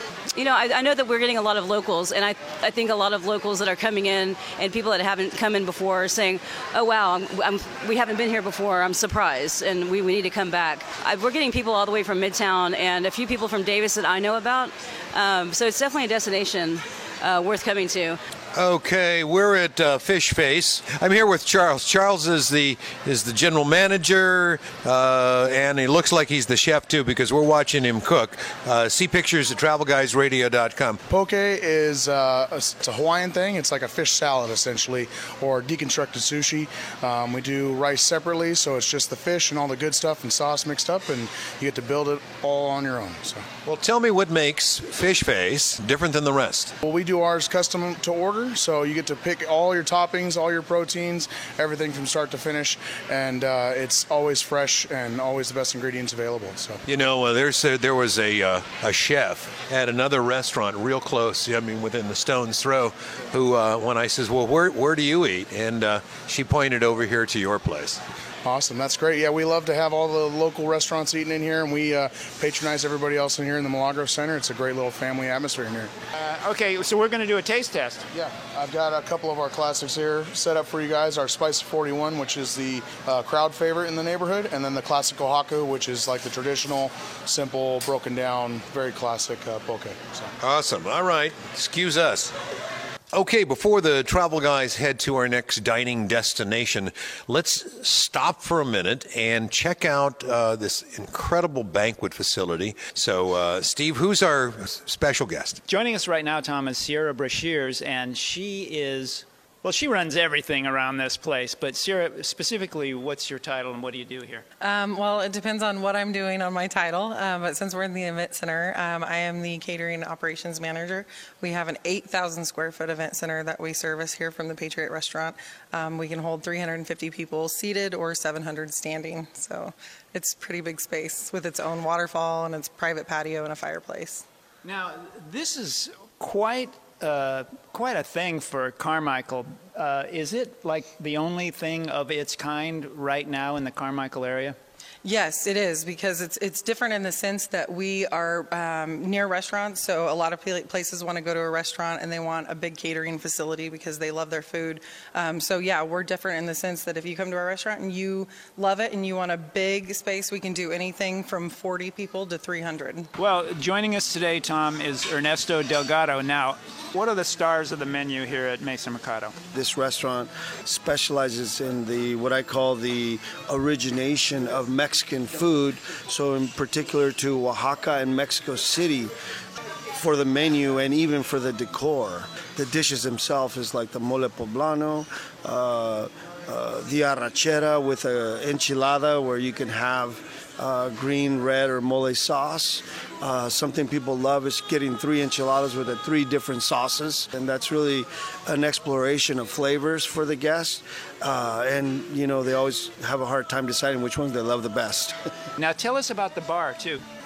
You know, I, I know that we're getting a lot of locals, and I, I think a lot of locals that are coming in and people that haven't come in before are saying, oh, wow, I'm, I'm, we haven't been here before. I'm surprised, and we, we need to come back. I, we're getting people all the way from Midtown and a few people from Davis that I know about. Um, so it's definitely a destination uh, worth coming to. Okay, we're at uh, Fish Face. I'm here with Charles. Charles is the is the general manager, uh, and he looks like he's the chef too because we're watching him cook. Uh, see pictures at TravelGuysRadio.com. Poke is uh, a, it's a Hawaiian thing. It's like a fish salad essentially, or deconstructed sushi. Um, we do rice separately, so it's just the fish and all the good stuff and sauce mixed up, and you get to build it all on your own. So. Well, tell me what makes Fish Face different than the rest. Well, we do ours custom to order, so you get to pick all your toppings, all your proteins, everything from start to finish, and uh, it's always fresh and always the best ingredients available. So. You know, uh, there's a, there was a uh, a chef at another restaurant real close. I mean, within the stone's throw. Who, uh, when I says, "Well, where where do you eat?" and uh, she pointed over here to your place. Awesome, that's great. Yeah, we love to have all the local restaurants eating in here, and we uh, patronize everybody else in here in the Milagro Center. It's a great little family atmosphere in here. Uh, okay, so we're going to do a taste test. Yeah, I've got a couple of our classics here set up for you guys. Our Spice 41, which is the uh, crowd favorite in the neighborhood, and then the Classic Oaxaca, which is like the traditional, simple, broken down, very classic uh, poke. So. Awesome. All right. Excuse us. Okay, before the travel guys head to our next dining destination, let's stop for a minute and check out uh, this incredible banquet facility. So, uh, Steve, who's our special guest? Joining us right now, Tom, is Sierra Brashears, and she is, well, she runs everything around this place. But Sierra, specifically, what's your title and what do you do here? Um, well, it depends on what I'm doing on my title. Um, but since we're in the event center, um, I am the catering operations manager. We have an 8,000 square foot event center that we service here from the Patriot Restaurant. Um, we can hold 350 people seated or 700 standing. So it's pretty big space with its own waterfall and its private patio and a fireplace. Now, this is quite uh, quite a thing for Carmichael. Uh, is it like the only thing of its kind right now in the Carmichael area? Yes, it is because it's it's different in the sense that we are um, near restaurants. So a lot of places want to go to a restaurant and they want a big catering facility because they love their food. Um, so yeah, we're different in the sense that if you come to our restaurant and you love it and you want a big space, we can do anything from 40 people to 300. Well, joining us today, Tom, is Ernesto Delgado. Now, what are the stars of the menu here at Mesa Mercado? This restaurant specializes in the what I call the origination of Mexican food. So, in particular, to Oaxaca and Mexico City for the menu and even for the decor. The dishes themselves is like the mole poblano. Uh, uh, the arrachera with a enchilada where you can have uh, green, red, or mole sauce. Uh, something people love is getting three enchiladas with the three different sauces, and that's really an exploration of flavors for the guests. Uh, and you know, they always have a hard time deciding which ones they love the best. Now, tell us about the bar, too.